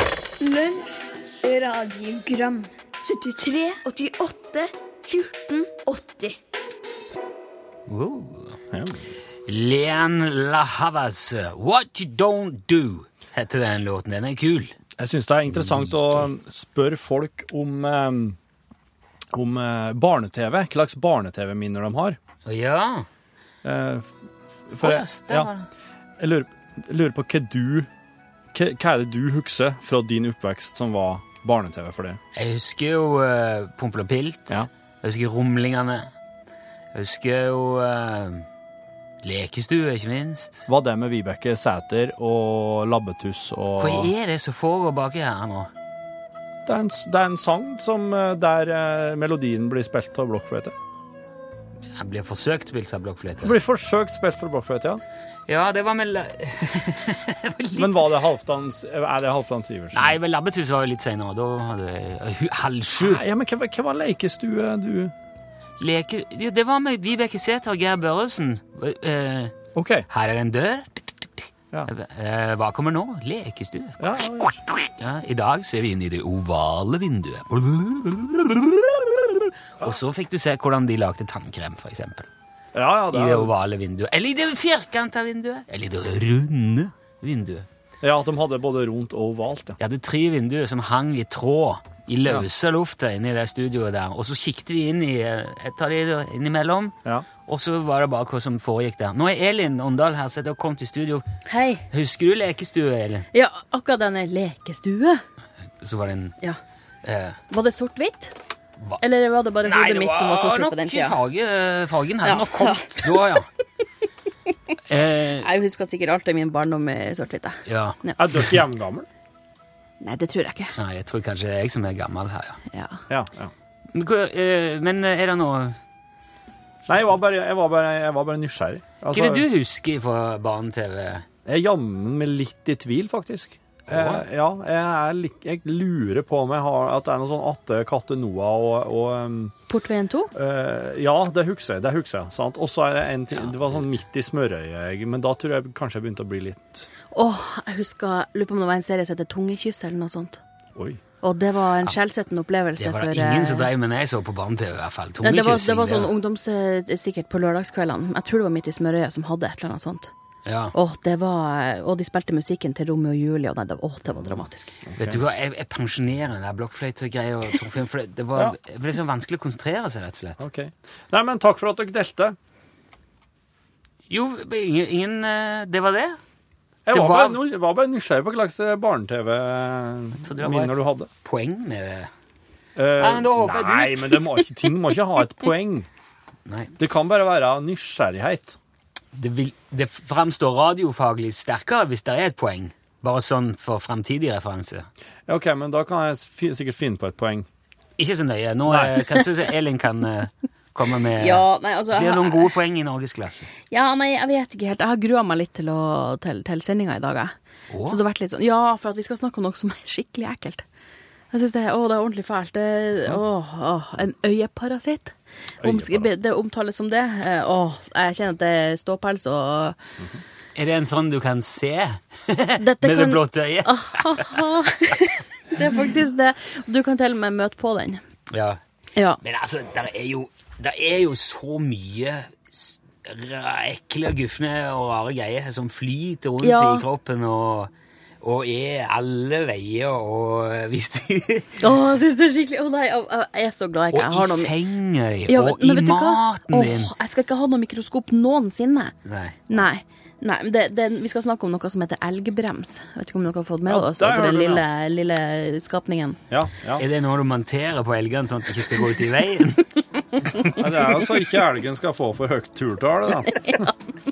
Lunsj, radiogram 73, 88, 14, 80 Wow. Ja. Leon Lahavas, What You Don't Do, heter den låten. Den er kul. Jeg syns det er interessant å um, spørre folk om, eh, om eh, barne-TV. Hva slags barne-TV-minner de har. Å ja. Eh, for jeg, Yes, det ja, var- jeg, lurer, jeg lurer på hva du hva, hva er det du husker fra din oppvekst som var barne-TV for det? Jeg husker jo uh, Pompel og Pilt. Ja. Jeg husker Rumlingene. Jeg husker jo eh, Lekestue, ikke minst. Var det med Vibeke Sæter og Labbetuss og Hva er det som foregår baki her nå? Det er en, s- det er en sang som, eh, der eh, melodien blir spilt av blokkfløyte. Jeg blir forsøkt spilt av blokkfløyte. Det blir forsøkt spilt for blokkfløyte, ja. Ja, det var med la... Det var litt- Men var det Halvdan S- er det Halvdan Sivertsen? Nei, men Labbetuss var jo litt seinere. Da hadde jeg hu- halv sju. Nei, Ja, men hva, hva var lekestue du Leke... Ja, det var med Vibeke Sæther og Geir Børresen. Eh, OK. her er det en dør. Ja. Eh, hva kommer nå? Lekestue. Ja, ja. Ja, I dag ser vi inn i det ovale vinduet. Og så fikk du se hvordan de lagde tannkrem, for eksempel. ja, ja, I det det er, ovale vinduet. Eller i det firkanta vinduet. Eller i det runde vinduet. ja, at de hadde både rundt og ovalt, ja. Jeg hadde tre vinduer som hang i tråd i løse lufta inne i det studioet der. Og så kikket vi inn i eh, et av de innimellom, Ja. og så var det bare hva som foregikk der. Nå er Elin Åndal her, så jeg har kommet i studio. Hei. Husker du lekestue, Elin? Ja, akkurat denne lekestue. Så var det en Ja. eh, Var det sort-hvitt? Hva? Eller var det bare Nei, hodet mitt som var sort-hvitt på den Det tida? var nok i farge, fargen hadde Ja. nok kommet da, ja. eh, Jeg husker sikkert alt i min barndom med sort-hvitt. jeg. ja. Er dere hjemgammel? Nei, det tror jeg ikke. Nei, jeg tror kanskje det er jeg som er gammel her, ja. Ja. Ja, ja. Men, hva- eh, men er det noe Nei, jeg var bare, jeg var bare, jeg var bare nysgjerrig. Altså, Altså- Hva er det du husker fra barne-TV? Jeg er jammen meg litt i tvil, faktisk. Eh, ja, jeg, er lik- jeg lurer på om jeg har at det er noe sånn Atte, Katte, Noah og, og um, Portveien 2? eh, Ja, det husker jeg. det husker jeg, sant? Og så er det en ting Det var sånn midt i smørøyet, jeg- men da tror jeg kanskje jeg begynte å bli litt Åh, jeg husker Lurer på om det var en serie som heter Tungekyss eller noe sånt. Oi. Og det var en skjellsettende opplevelse. Det var for, det eh, ingen som drev med når jeg så på barne-TV, i hvert fall. Nei, det, var, Tungekyssing, det var sånn ungdoms... eh, Sikkert på lørdagskveldene. Jeg tror det var midt i smørøyet som hadde et eller annet sånt. Ja. Åh, det var, og de spilte musikken til Romeo og Julie, og nei, det, åh, det var dramatisk. Vet du hva, jeg, jeg pensjonerer den der blokkfløytegreia. og tungfilm, for Det, det, var- det ble så vanskelig å konsentrere seg, rett og slett. OK. Nei, men takk for at dere delte. Jo, ingen, ingen eh, Det var det. Jeg Det var, var- bare, no- jeg var bare nysgjerrig på hva slags eh, Så det var et- barne-TV-minner du hadde. Poeng med det. Eh, Nei, men da håper jeg du- nei, men det må ikke, ting må ikke ha et poeng. Nei. Det kan bare være nysgjerrighet. det, vil, det fremstår radiofaglig sterkere hvis det er et poeng. Bare sånn for fremtidig referanse. Ja, OK, men da kan jeg fi- sikkert finne på et poeng. Ikke så nøye. Nå eh, kan synes jeg Elin kan eh, komme med Ja, nei, altså, Blir det noen jeg- gode poeng i norgesklasse? Ja, nei, jeg vet ikke helt. Jeg har grua meg litt til, å- til, til sendinga i dag, jeg. Åh. Så det har vært litt sånn Ja, for at vi skal snakke om noe som er skikkelig ekkelt. Jeg synes det, er- åh, det er ordentlig fælt. Det, åh, åh, en øyeparasitt. Om, Øyeparasitt. det omtales som det. Eh, Åh, jeg kjenner at det er ståpels og Er det en sånn du kan se Dette Ah. med det blotte øyet? Aha. det er faktisk det. Du kan til og med møte på den. Ja. Ja. Men altså, der er jo, der er jo så mye s- ra- ekle, gufne og rare greier som flyter rundt Ja. i kroppen og, og er alle veier og eh, hvis de Åh, jeg synes det er skikkelig Åh, nei, åh, åh, jeg er så glad jeg ikke Og har i noe senga di, Ja, og men- men i vet du hva? maten din. Åh, jeg skal ikke ha noe mikroskop noensinne. Nei. Nei. Nei, men det, det, Vi skal snakke om noe som heter elgbrems. Jeg vet ikke om dere har fått med Ja, dere oss der på den har du det, lille, lille skapningen. Ja, ja. Er det noe du monterer på elgene sånn at de ikke skal gå ut i veien? Nei, det er altså ikke elgen skal få for høyt turtall, da.